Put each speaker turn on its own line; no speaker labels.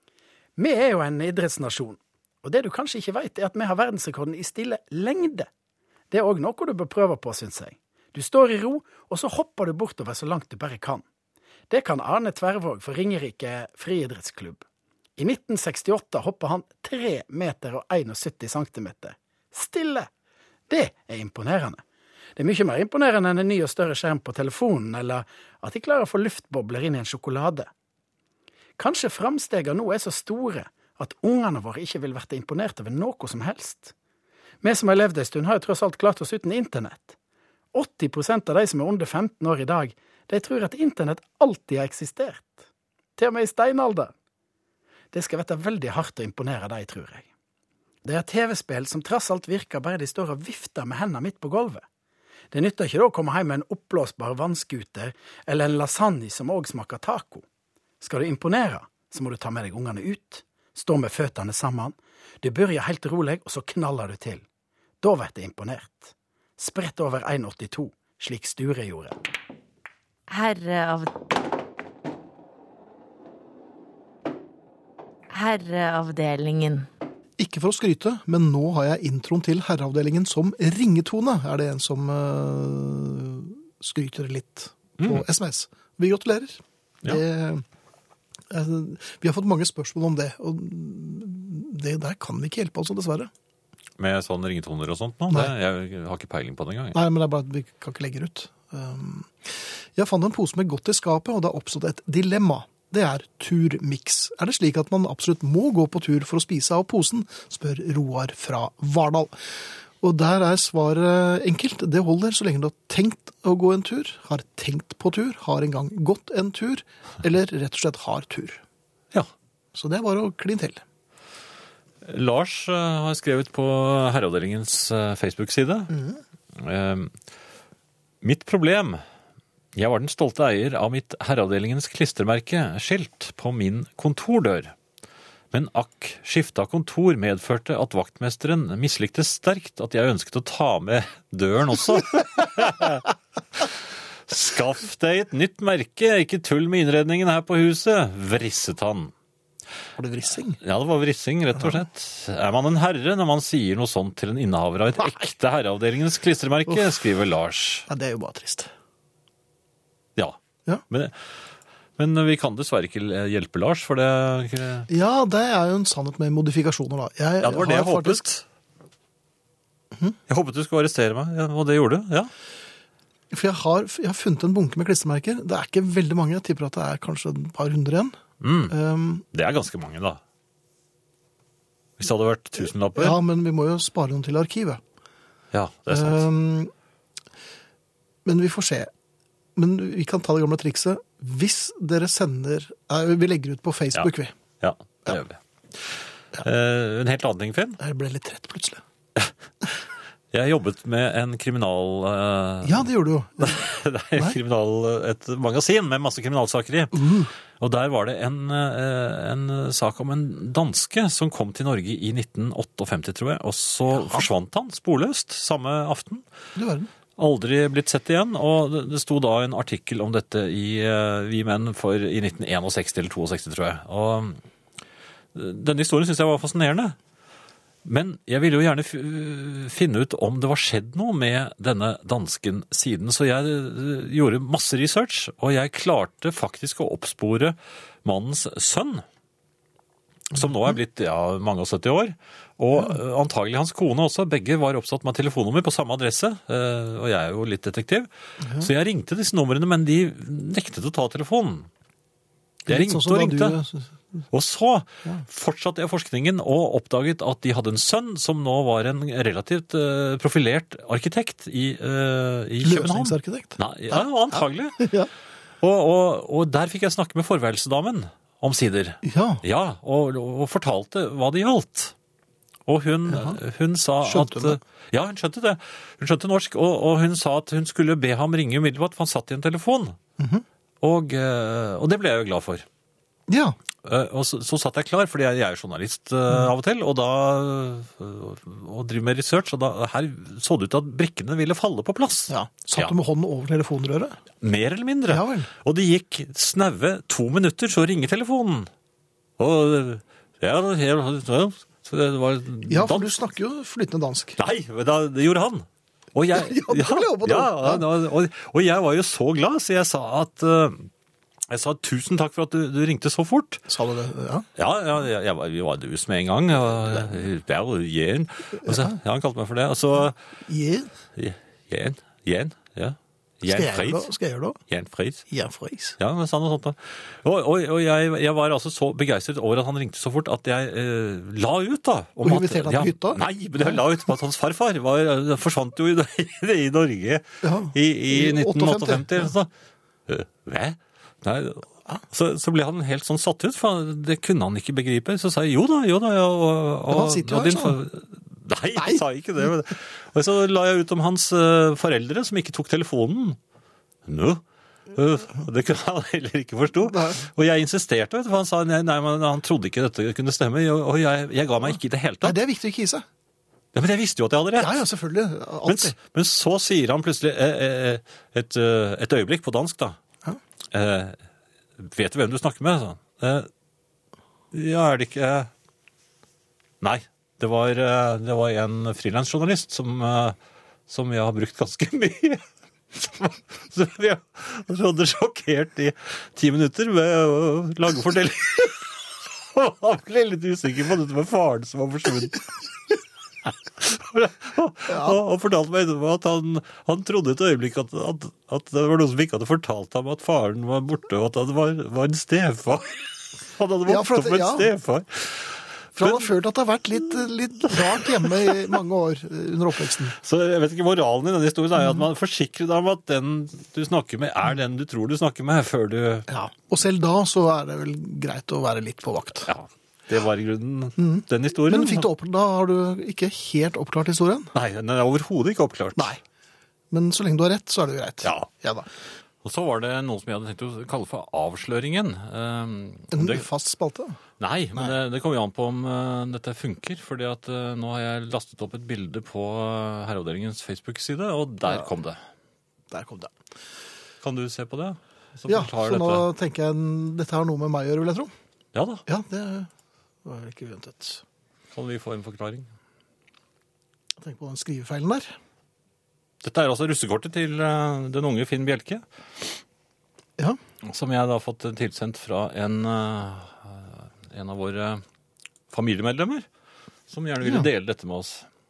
Vi er jo en idrettsnasjon, og det du kanskje ikke veit, er at vi har verdensrekorden i stille lengde. Det er òg noe du bør prøve på, syns jeg. Du står i ro, og så hopper du bortover så langt du bare kan. Det kan Arne Tvervåg for Ringerike friidrettsklubb. I 1968 hoppa han 3 meter og 71 centimeter. Stille! Det er imponerende. Det er mye mer imponerende enn en ny og større skjerm på telefonen, eller at de klarer å få luftbobler inn i en sjokolade. Kanskje framstegene nå er så store at ungene våre ikke vil bli imponert over noe som helst. Vi som har levd en stund, har jo tross alt klart oss uten internett. 80 av de som er under 15 år i dag, de tror at internett alltid har eksistert. Til og med i steinalderen. Det skal være veldig hardt å imponere de, tror jeg. Det er TV-spill som tross alt virker bare de står og vifter med hendene midt på gulvet. Det nytter ikke da å komme hjem med en oppblåsbar vannskuter eller en lasagne som òg smaker taco. Skal du imponere, så må du ta med deg ungene ut. Stå med føttene sammen. Du begynner helt rolig, og så knaller du til. Da blir det imponert. Spredt over 1,82, slik Sture gjorde.
Herre av Herreavdelingen.
Ikke for å skryte, men nå har jeg introen til herreavdelingen som ringetone, er det en som eh, skryter litt på SMS. Vi gratulerer.
Ja.
Det, eh, vi har fått mange spørsmål om det, og det der kan vi ikke hjelpe, altså, dessverre.
Med sånn ringetoner og sånt nå.
Nei.
Det, jeg har ikke peiling på det engang. jeg.
Nei, men det er bare at vi kan ikke legge det ut. Um, Jeg fant en pose med godt i skapet, og det har oppstått et dilemma. Det er turmiks. Er det slik at man absolutt må gå på tur for å spise av posen? spør Roar fra Vardal. Og der er svaret enkelt. Det holder så lenge du har tenkt å gå en tur, har tenkt på tur, har en gang gått en tur, eller rett og slett har tur.
Ja.
Så det er bare å kline til.
Lars eh, har skrevet på herreavdelingens eh, Facebook-side. Eh, mitt problem Jeg var den stolte eier av mitt herreavdelingens klistremerke, skilt, på min kontordør. Men akk, skifte av kontor medførte at vaktmesteren mislikte sterkt at jeg ønsket å ta med døren også. Skaff deg et nytt merke, ikke tull med innredningen her på huset, vrisset han.
Har du vrissing?
Ja, det var vrissing, rett og slett. Er man en herre når man sier noe sånt til en innehaver av et ekte herreavdelingens klistremerke, skriver Lars.
Nei, det er jo bare trist.
Ja.
Ja.
Men, men vi kan dessverre ikke hjelpe Lars, for det Ja,
Ja, det er jo en sannhet med modifikasjoner, da. Jeg
det var
Eh, har
det jeg håpet.
faktisk- Mhm.
Jeg håpet du skulle arrestere meg, ja, og det gjorde du. Ja.
For jeg har, jeg har funnet en bunke med klistremerker. Det er ikke veldig mange. Jeg tipper at det er kanskje et par hundre igjen.
Mm.
Um,
Det er ganske mange, da. Hvis det hadde vært tusenlapper.
ja, men vi må jo spare noen til arkivet.
Ja, det er sant.
Um, men vi får se. Men vi kan ta det gamle trikset. Hvis dere sender Nei, vi legger ut på Facebook, vi.
Ja, det gjør vi. Eh, en helt annen ting, Finn.
Jeg ble litt trett plutselig.
Jeg jobbet med en kriminal... eh,
Ja, det gjorde du jo.
Det er et, kriminal, et magasin med masse kriminalsaker i. Og der var det en, eh, en sak om en danske som kom til Norge i 1958, tror jeg. Og så forsvant han sporløst samme aften.
Du verden.
Aldri blitt sett igjen. Og det- det sto da en artikkel om dette i eh, Vi Menn for i 1961 eller 62, tror jeg. Og denne historien syns jeg var fascinerende. Men jeg ville jo gjerne f- finne ut om det var skjedd noe med denne dansken siden. Så jeg eh, gjorde masse research, og jeg klarte faktisk å oppspore mannens sønn. som nå er blitt ja, mange og 70 år. Og eh, antagelig hans kone også. Begge var oppsatt med telefonnummer på samme adresse. eh, Og jeg er jo litt detektiv. Så jeg ringte disse numrene, men de nektet å ta telefonen. Jeg
Litt
ringte
sånn som
og
da
ringte.
du-
Og så fortsatte jeg forskningen og oppdaget at de hadde en sønn som nå var en relativt eh, profilert arkitekt i, eh, i København.
Løsningsarkitekt.
Nei, ja, antagelig.
Ja.
Og, og, og der fikk jeg snakke med forværelsedamen, omsider.
ja.
Ja, og, og fortalte hva det gjaldt. Og hun, hun sa
Skjønte hun
at eh, Ja, hun skjønte det. Hun skjønte norsk, og, og hun sa at hun skulle be ham ringe umiddelbart, for han satt i en telefon.
Mhm.
og, eh, og det ble jeg jo glad for.
ja.
Eh, Og så, så satt jeg klar, fordi jeg, jeg er journalist eh,
Mm.
av og til, og da eh, og driver med research, og da, her så det ut til at brikkene ville falle på plass.
ja. Satt
Ja.
du med hånden over telefonrøret?
Mer eller mindre.
Ja vel.
Og det gikk snaue to minutter, så ringer telefonen. Og eh, ja, ja, ja, så det var
Ja, for
dans-
du snakker jo flytende dansk.
Nei, men da, det gjorde han. Og jeg,
Ja, det ble opp og
ja,
ned.
ja, og, og jeg var jo så glad, så jeg sa at eh, jeg sa tusen takk for at du, du ringte så fort.
Sa du det? Ja.
Ja, ja jeg, jeg, var- vi var dus med en gang. Og, Berg, Jen. Og så, ja, han kalte meg for det. Og så
Yeah.
Jen, Jen, ja.
Skal
Jen
jeg gjøre
Fried.
det? Skal jeg gjøre det?
Jen Fried.
Ja, freis.
Ja, men sa noe sånt da. Og, og, og jeg, jeg var altså så begeistret over at han ringte så fort at jeg eh, la ut da. om
Og
at-
inviterte han på
ja,
hytta?
Nei, men jeg la ut på at hans farfar var, eh, forsvant jo i, i Norge
Ja,
i, i
i
1958. eller sånn. Eh, Hva? Nei, så, så ble han helt sånn satt ut, for det kunne han ikke begripe. Så sa jeg jo da, jo da. ja, Og, og,
Men han sitter jo
og
her,
din
sa han.
far- Nei, jeg sa ikke det. Men... Og så la jeg ut om hans eh, foreldre som ikke tok telefonen. Nå? Eh, Det kunne han heller ikke forstå.
Nei.
Og jeg insisterte, vet du, for han sa nei, nei, men han trodde ikke dette kunne stemme. Og jeg, jeg ga meg ikke i det hele
Nei,
tatt.
det er viktig å ikke gi seg.
Ja, men jeg visste jo at jeg hadde rett.
Ja, ja, selvfølgelig.
Men,
Alltid.
men så sier han plutselig eh, eh, et, eh, et øyeblikk på dansk, da. Eh, vet du hvem du snakker med? sa han. Eh, ja, er det ikke eh, Nei. Det var, eh, det var en frilansjournalist som, eh, som jeg har brukt ganske mye. Så vi hadde sjokkert i ti minutter med å lage fortellinger. Og han ble litt usikker på dette med faren som var forsvunnet. Og, og, og fortalte meg etterpå at han, han trodde et øyeblikk at, at, at det var noen som ikke hadde fortalt ham at faren var borte, og at han var, var en stefar. Han hadde vokst
Ja, for at-
opp med en
ja.
stefar.
For han har følt at det har vært litt, litt rart hjemme i mange år eh, under oppveksten.
Så jeg vet ikke, Moralen i denne historien er
Mm.
jo at man forsikrer deg om at den du snakker med, er den du tror du snakker med, før du
Ja. Og selv da så er det vel greit å være litt på vakt.
Ja, det var i grunnen den historien.
Men fikk du opp, da har du ikke helt oppklart historien.
Nei, den er overhodet ikke oppklart.
Nei. Men så lenge du har rett, så er det jo greit.
Ja.
da.
Og så var det noe som jeg hadde tenkt å kalle for avsløringen. Um,
En
det,
fast spalte.
nei, men det, det kommer jo an på om eh, dette funker. fordi at eh, nå har jeg lastet opp et bilde på eh, Herreavdelingens Facebook-side, og der kom det.
Der kom det.
Kan du se på det? Som
Ja, så
forklarer
nå
dette.
tenker jeg en- dette har noe med meg å gjøre, vil jeg tro.
Ja da,
Ja, det var vel ikke uventet.
kan vi få en forklaring?
Tenk på den skrivefeilen der.
Dette er altså russekortet til eh, den unge Finn Bjelke.
Ja.
Som jeg da har fått tilsendt fra en, eh, en av våre familiemedlemmer, som gjerne ville
Ja.
dele dette med oss.